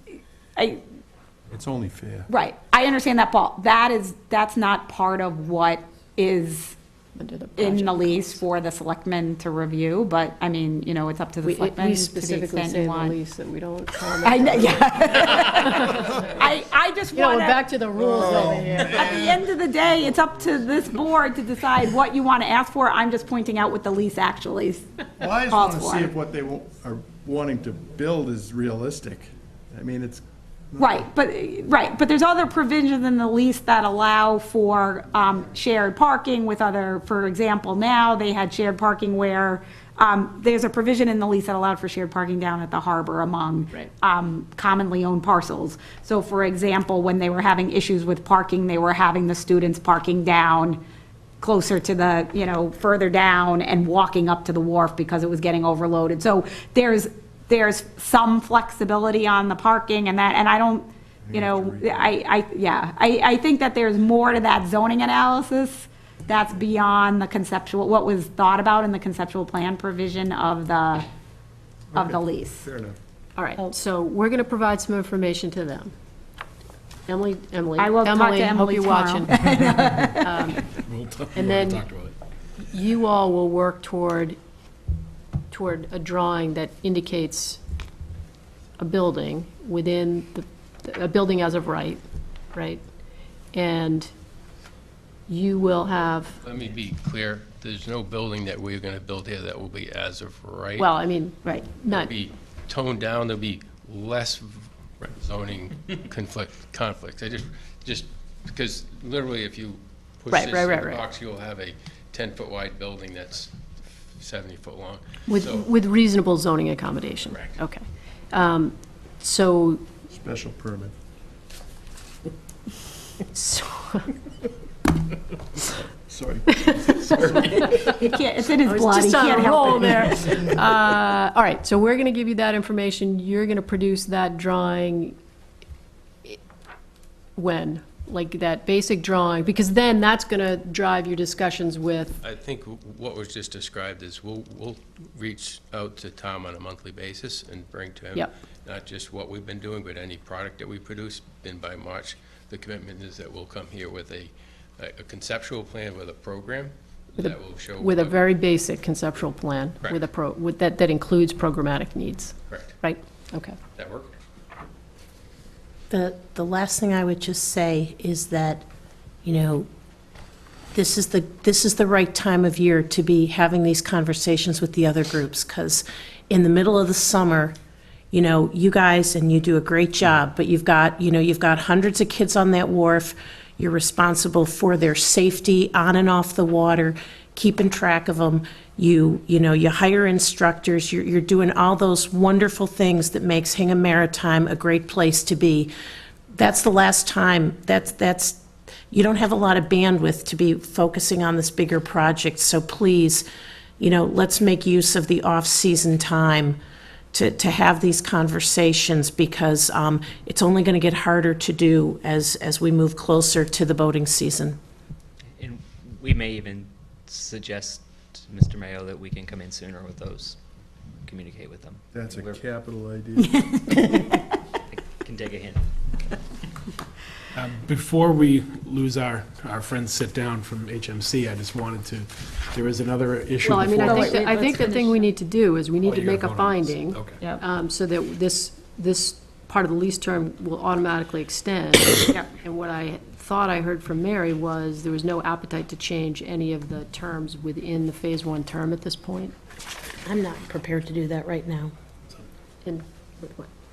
I, It's only fair. right, I understand that, Paul. That is, that's not part of what is under the in project. the lease for the selectmen to review, but, I mean, you know, it's up to the We- selectmen We to the specifically extent say you in the want. lease that we don't I comment. know, yeah. I, I just You know, want we're to. back to the rules over here. At the end of the day, it's up to this board to decide what you want to ask for. I'm just pointing out what the lease actually is. Well, I just Calls want to for. see if what they wa- are wanting to build is realistic. I mean, it's, Right, but, right, but there's other provisions in the lease that allow for um, shared parking with other, for example, now they had shared parking where, um, there's a provision in the lease that allowed for shared parking down at the harbor among Right. um, commonly owned parcels. So for example, when they were having issues with parking, they were having the students parking down closer to the, you know, further down and walking up to the wharf because it was getting overloaded. So there's, there's some flexibility on the parking and that, and I don't, you know, I, I, yeah, I, I think that there's more to that zoning analysis that's beyond the conceptual, what was thought about in the conceptual plan provision of the, of the lease. fair enough. All right, so we're going to provide some information to them. Emily, Emily. I will talk to Emily tomorrow. Hope you're watching. Um, And then you all will work toward, toward a drawing that indicates a building within, the- a building as of right, right? And you will have, Let me be clear, there's no building that we're going to build here that will be as of right. well, I mean, Right. not, Be toned down, there'll be less zoning conflict, conflicts. I just, just, because literally if you push Right, this right, in right, the right. box, you'll have a 10-foot wide building that's 70-foot long. with, So- with reasonable zoning accommodation. Correct. Okay. Um, So Special permit. So, Sorry. You can't, it's in his I was blood, he just on can't a help roll it. there. Uh, All right, so we're going to give you that information. You're going to produce that drawing i- when? Like that basic drawing? Because then that's going to drive your discussions with, I think what was just described is we'll, we'll reach out to Tom on a monthly basis and bring to him Yep. not just what we've been doing, but any product that we produce. Then by March, the commitment is that we'll come here with a, a conceptual plan with a program that will show. with a what- very basic conceptual plan, with a pro, with, that, that includes programmatic needs, Correct. right? Okay. That work? The, the last thing I would just say is that, you know, this is the, this is the right time of year to be having these conversations with the other groups, because in the middle of the summer, you know, you guys, and you do a great job, but you've got, you know, you've got hundreds of kids on that wharf. You're responsible for their safety on and off the water, keeping track of them. You, you know, you hire instructors, you're, you're doing all those wonderful things that makes Hingham Maritime a great place to be. That's the last time, that's, that's, you don't have a lot of bandwidth to be focusing on this bigger project, so please, you know, let's make use of the off-season time to, to have these conversations, because um, it's only going to get harder to do as, as we move closer to the boating season. And we may even suggest to Mr. Mayo that we can come in sooner with those, communicate with them. That's a We're- capital idea. I Can take a hint. Before we lose our, our friends sit down from HMC, I just wanted to, there is another issue. Well, I mean, I before think, us. that- I think the thing we need to do is we Oh, need to you're gonna make a vote on this. finding. Okay. um, so that this, this part of the lease term will automatically extend. And what I thought I heard from Mary was there was no appetite to change any of the terms within the Phase One term at this point. I'm not prepared to do that right now. And, what,